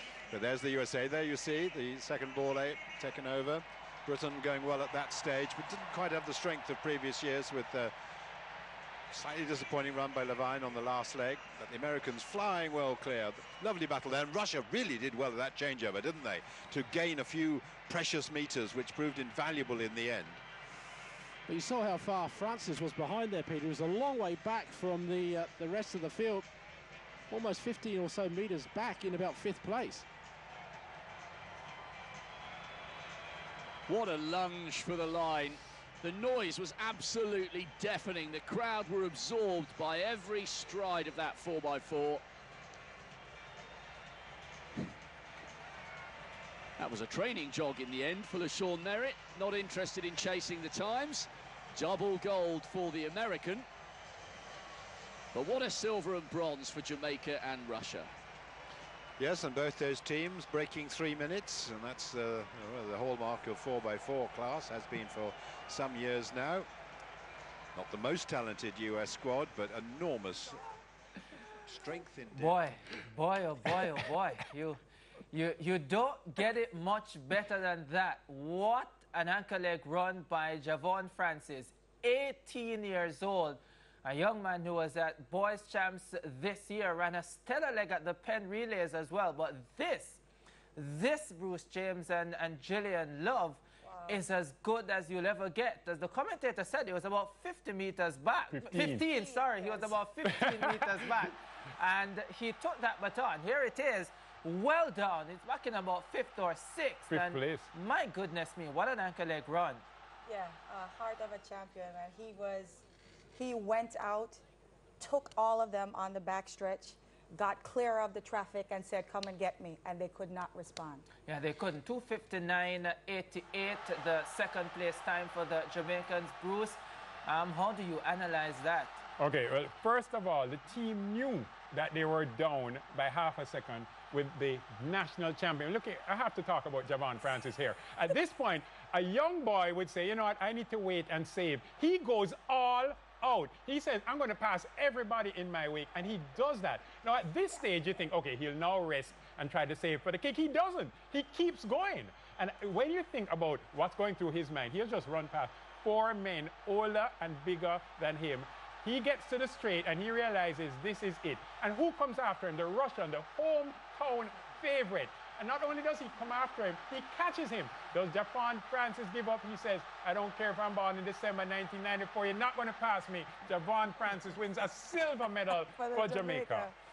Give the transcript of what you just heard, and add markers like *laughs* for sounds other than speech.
But there's the USA. There you see the second Borlée taken over. Britain going well at that stage, but didn't quite have the strength of previous years with uh, Slightly disappointing run by Levine on the last leg, but the Americans flying well clear. Lovely battle there, and Russia really did well at that changeover, didn't they? To gain a few precious meters, which proved invaluable in the end. But you saw how far Francis was behind there, Peter. He was a long way back from the, uh, the rest of the field, almost 15 or so meters back in about fifth place. What a lunge for the line. The noise was absolutely deafening. The crowd were absorbed by every stride of that 4x4. That was a training jog in the end for LaShawn Merritt. Not interested in chasing the times. Double gold for the American. But what a silver and bronze for Jamaica and Russia. Yes, and both those teams breaking three minutes, and that's uh, the hallmark of 4x4 class, has been for some years now. Not the most talented US squad, but enormous strength in depth. Boy, boy, oh boy, oh boy. *laughs* you, you, you don't get it much better than that. What an anchor leg run by Javon Francis, 18 years old a young man who was at Boys Champs this year, ran a stellar leg at the Penn Relays as well. But this, this Bruce James and, and Gillian Love wow. is as good as you'll ever get. As the commentator said, he was about 50 meters back. 15, 15 sorry, yes. he was about 15 *laughs* meters back. And he took that baton. Here it is. well done. He's back in about fifth or sixth. Fifth and place. My goodness me, what an ankle leg run. Yeah, uh, heart of a champion, and he was, he went out, took all of them on the backstretch, got clear of the traffic, and said, "Come and get me," and they could not respond. Yeah, they couldn't. 259.88, the second place time for the Jamaicans. Bruce, um, how do you analyze that? Okay, well, first of all, the team knew that they were down by half a second with the national champion. Look, I have to talk about Javon Francis here. At this point, a young boy would say, you know what, I need to wait and save. He goes all out. He says, I'm going to pass everybody in my wake, and he does that. Now, at this stage, you think, okay, he'll now rest and try to save for the kick. He doesn't. He keeps going. And when you think about what's going through his mind, he'll just run past four men older and bigger than him. He gets to the straight and he realizes this is it. And who comes after him? The Russian, the hometown favorite. And not only does he come after him, he catches him. Does Javon Francis give up? He says, I don't care if I'm born in December 1994, you're not going to pass me. Javon Francis wins a silver medal *laughs* For for, Jamaica. Jamaica.